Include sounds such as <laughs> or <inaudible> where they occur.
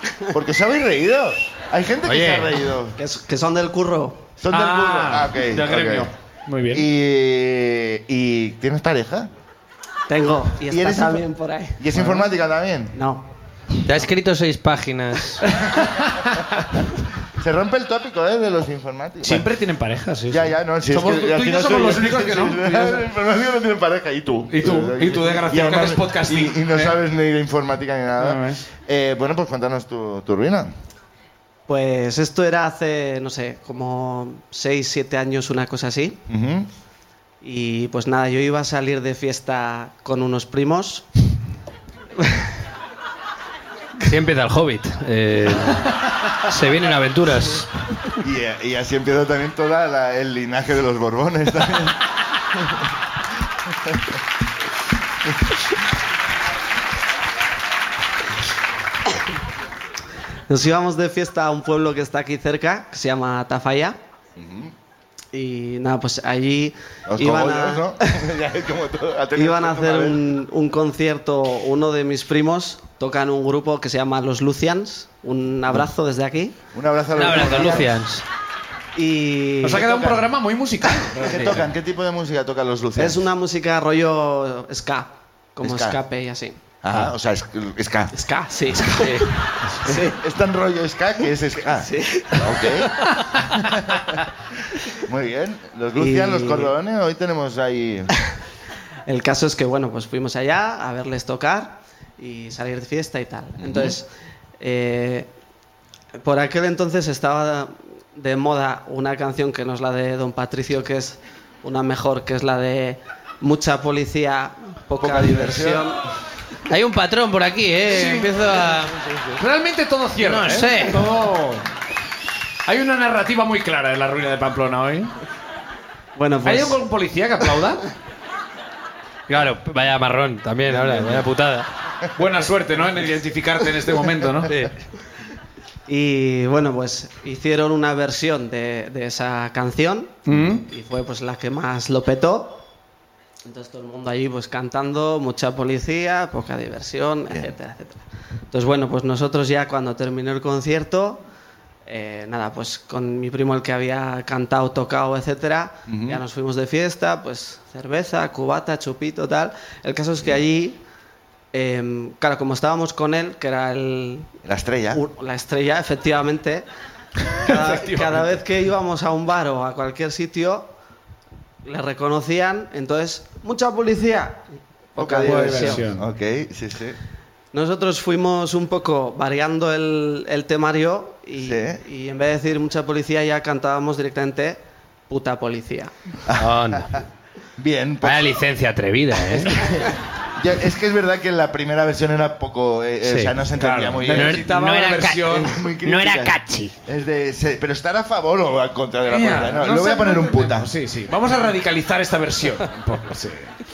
Porque os habéis reído. Hay gente que Oye. se ha reído. Que, s- que son del curro. Son del burro. Ah, ok, del ok. gremio. Muy bien. ¿Y, y tienes pareja? Tengo. Y está eres también info- por ahí. ¿Y es informática también? No. Te ha escrito seis páginas. Se rompe el tópico, ¿eh? De los informáticos. Siempre tienen parejas, sí. Ya, sí. ya, no. Si Somos- es que, al tú y yo final somos soy- los únicos que no. <laughs> Sí, sí, el informático no tiene pareja. Y tú. Y tú, y tú, desgraciado, además- que haces podcasting, Y, y no ¿eh? sabes ni de informática ni No, nada. ¿ves? Eh, bueno, pues cuéntanos tu, tu ruina. Pues esto era hace, no sé, como 6, 7 años, una cosa así. Ujú. Y pues nada, yo iba a salir de fiesta con unos primos. Sí empieza el Hobbit. Eh, se vienen aventuras. Y, eh, y así empieza también todo el linaje de los Borbones. <laughs> también. Nos íbamos de fiesta a un pueblo que está aquí cerca, que se llama Tafalla. Y nada, pues allí Los iban cogollos, a- ¿no? <laughs> Ya es como todo, ha tenido Iban a tanto hacer papel. un, un concierto, uno de mis primos tocan un grupo que se llama Los Lucians, un abrazo desde aquí. Un abrazo a Un los abrazo, Borbones. Lucians. Y Nos ha quedado un programa muy musical. ¿Qué tocan? ¿Qué tipo de música tocan los Lucians? es una música rollo ska, como Ska. escape y así. Ah, o sea, es, ska. Ska, sí. <laughs> Es tan rollo ska que es ska. Sí. Ok. <laughs> Muy bien. Los Lucian, Y- los Corleones, hoy tenemos ahí... <laughs> El caso es que, bueno, pues fuimos allá a verles tocar y salir de fiesta y tal. Entonces, eh, por aquel entonces estaba de moda una canción que no es la de Don Patricio, que es una mejor, que es la de Mucha policía, poca, Poca diversión. diversión. Hay un patrón por aquí, ¿eh? Empiezo a... Realmente todo cierra. No ¿eh? sé. Todo- Hay una narrativa muy clara en la ruina de Pamplona hoy. Bueno, ¿Hay pues algún policía que aplauda? Claro, vaya marrón también ahora, vaya putada. Buena suerte, ¿no? En identificarte en este momento, ¿no? y bueno, pues hicieron una versión de, de esa canción Mm. y fue pues la que más lo petó. Entonces todo el mundo allí pues cantando, mucha policía, poca diversión, etcétera, etcétera. Entonces bueno, pues nosotros ya cuando terminó el concierto, eh, nada, pues con mi primo el que había cantado, tocado, etcétera, ya nos fuimos de fiesta, pues cerveza, cubata, chupito, tal. El caso es que allí, em, claro, como estábamos con él, que era el, La estrella. un- la estrella, efectivamente. <laughs> Cada, cada vez que íbamos a un bar o a cualquier sitio, le reconocían. Entonces, mucha policía. Poca diversión. Ok, sí, sí. Nosotros fuimos un poco variando el, el temario y, Sí. y en vez de decir mucha policía ya cantábamos directamente puta policía. Bien, pues, Vaya licencia atrevida, ¿eh? ya- es que es verdad que la primera versión era poco, eh, eh, o Sí, sea, no se entendía claro. muy No bien. era- Necesitaba una ca- versión <laughs> muy no era crítica. catchy. Es de, se- pero estar a favor o al contra de la Mira, puerta. No, no le voy sé, a poner no un puta. entendemos. Sí, sí. Vamos a radicalizar esta versión. Pues un poco, sí.